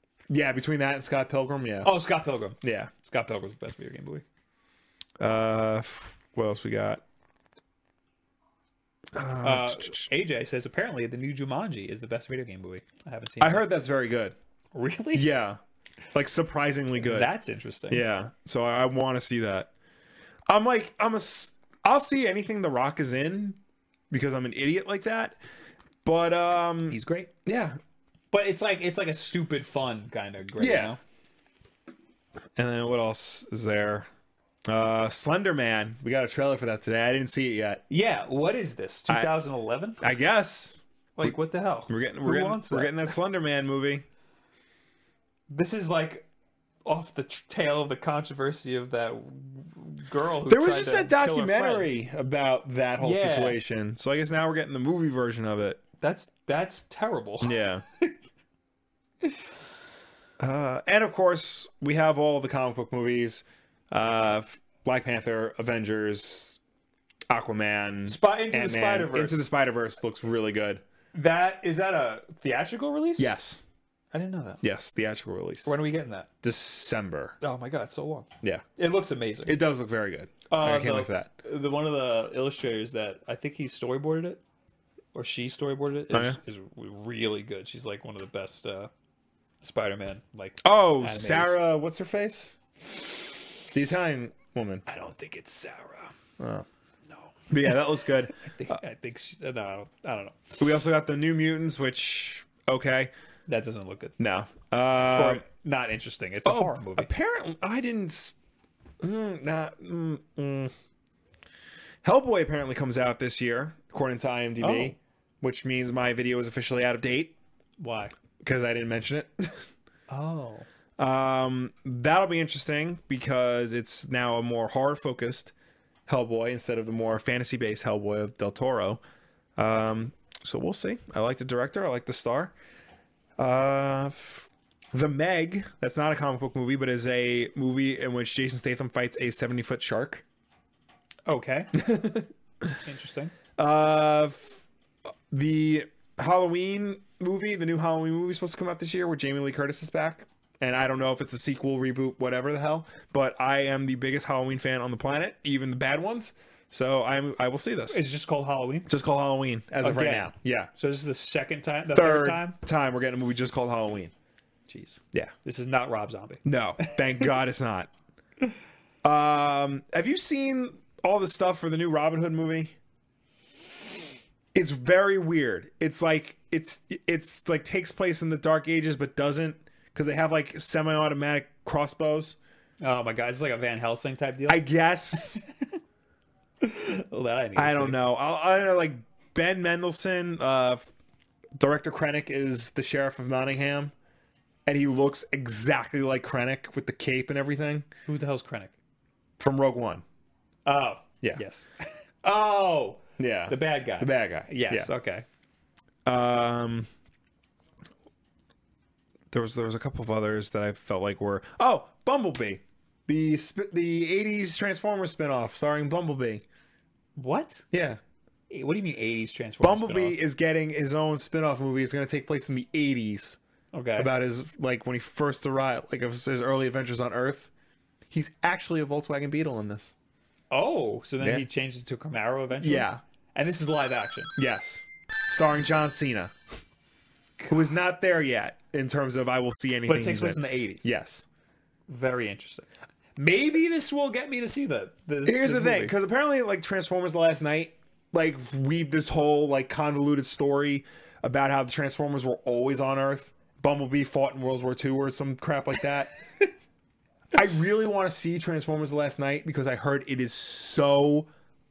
yeah between that and Scott Pilgrim yeah oh, Scott Pilgrim. yeah. Scott Pilgrim's the best video game movie. Uh, f- what else we got? Uh, AJ says apparently the new Jumanji is the best video game movie. I haven't seen. I it. heard that's very good. really. Yeah, like surprisingly good. That's interesting. Yeah, so I, I want to see that. I'm like, I'm a, s- I'll see anything The Rock is in because I'm an idiot like that. But um, He's great. yeah, But it's like it's like a stupid fun kind of great. you Yeah. know? and then what else is there? Uh, Slender Man. We got a trailer for that today. I didn't see it yet. Yeah. What is this? 2011? I guess Like what the hell? we're getting we're Who getting wants we're that? getting that Slender Man movie. This is like off the tr- tail of the controversy of that w- girl. Who There was tried just to that kill her friend. documentary about that whole Yeah. situation. So I guess now we're getting the movie version of it. That's that's terrible. Yeah. uh, and of course, we have all the comic book movies uh, Black Panther, Avengers, Aquaman, Spy into the Ant-Man. Spider Verse. Into the Spider Verse looks really good. That is that a theatrical release? Yes. I didn't know that. Yes. Theatrical release. When are we getting that? December. Oh my god, it's so long. Yeah. It looks amazing. It does look very good. I can't the, wait for that. The one of the illustrators that I think he storyboarded it, or she storyboarded it, is, Oh, yeah? is really good. She's like one of the best uh, Spider-Man. Like Oh, Animators. Sarah, what's her face? The Italian woman. I don't think it's Sarah. But yeah, that looks good. I think, I think she, no, I don't, I don't know. We also got the New Mutants, which okay, That doesn't look good. no, Oh. uh, or not interesting. It's a horror movie. Apparently, I didn't. s- Mm, nah, mm, mm. Hellboy apparently comes out this year, according to IMDb, Oh. which means my video is officially out of date Why? because I didn't mention it. Oh, Um, that'll be interesting because it's now a more horror focused Hellboy instead of the more fantasy based Hellboy of Del Toro. Um, so we'll see. I like the director. I like the star. Uh, f- the Meg. That's not a comic book movie, but is a movie in which Jason Statham fights a seventy foot shark. okay. interesting. Uh, f- the Halloween movie, the new Halloween movie, is supposed to come out this year, where Jamie Lee Curtis is back. And I don't know if it's a sequel, reboot, whatever the hell. But I am the biggest Halloween fan on the planet, even the bad ones. So I'm I will see this. It's just called Halloween. just called Halloween as of right Again. now. Yeah, So this is the second time. The third third, time. time we're getting a movie just called Halloween. Jeez. Yeah. This is not Rob Zombie. No, thank God it's not. Um, have you seen all the stuff for the new Robin Hood movie? It's very weird. It's like it's it's like takes place in the Dark Ages, but doesn't because they have like semi-automatic crossbows. Oh my god, it's like a Van Helsing type deal. I guess oh, that I, need to I see. don't know. I'll, I don't know. Like Ben Mendelsohn, uh, director Krennic is the sheriff of Nottingham, and he looks exactly like Krennic with the cape and everything Who the hell's Krennic? from Rogue One. Oh, Yeah. yes. Oh, Yeah. the bad guy. the bad guy. Yes. Yeah. Okay. Um, there was there was a couple of others that I felt like were oh Bumblebee, the sp- the '80s Transformers spinoff starring Bumblebee. What? Yeah, Eh, What do you mean '80s Transformers? Bumblebee is getting his own spin-off movie. It's going to take place in the '80s spinoff? Okay. about his like when he first arrived, like of his his early adventures on Earth. He's actually a Volkswagen Beetle in this. oh, so then Yeah. he changed it to Camaro eventually. Yeah. And this is live action. Yes, starring John Cena, who is not there yet in terms of I will see anything. But it takes he's place in. in the '80s. yes. Very interesting. Maybe this will get me to see that. this- Here's this the thing, movie. because apparently, like Transformers the last night, like weaved this whole like convoluted story about how the Transformers were always on Earth. Bumblebee fought in World War II or some crap like that. I really want to see Transformers the last night because I heard it is so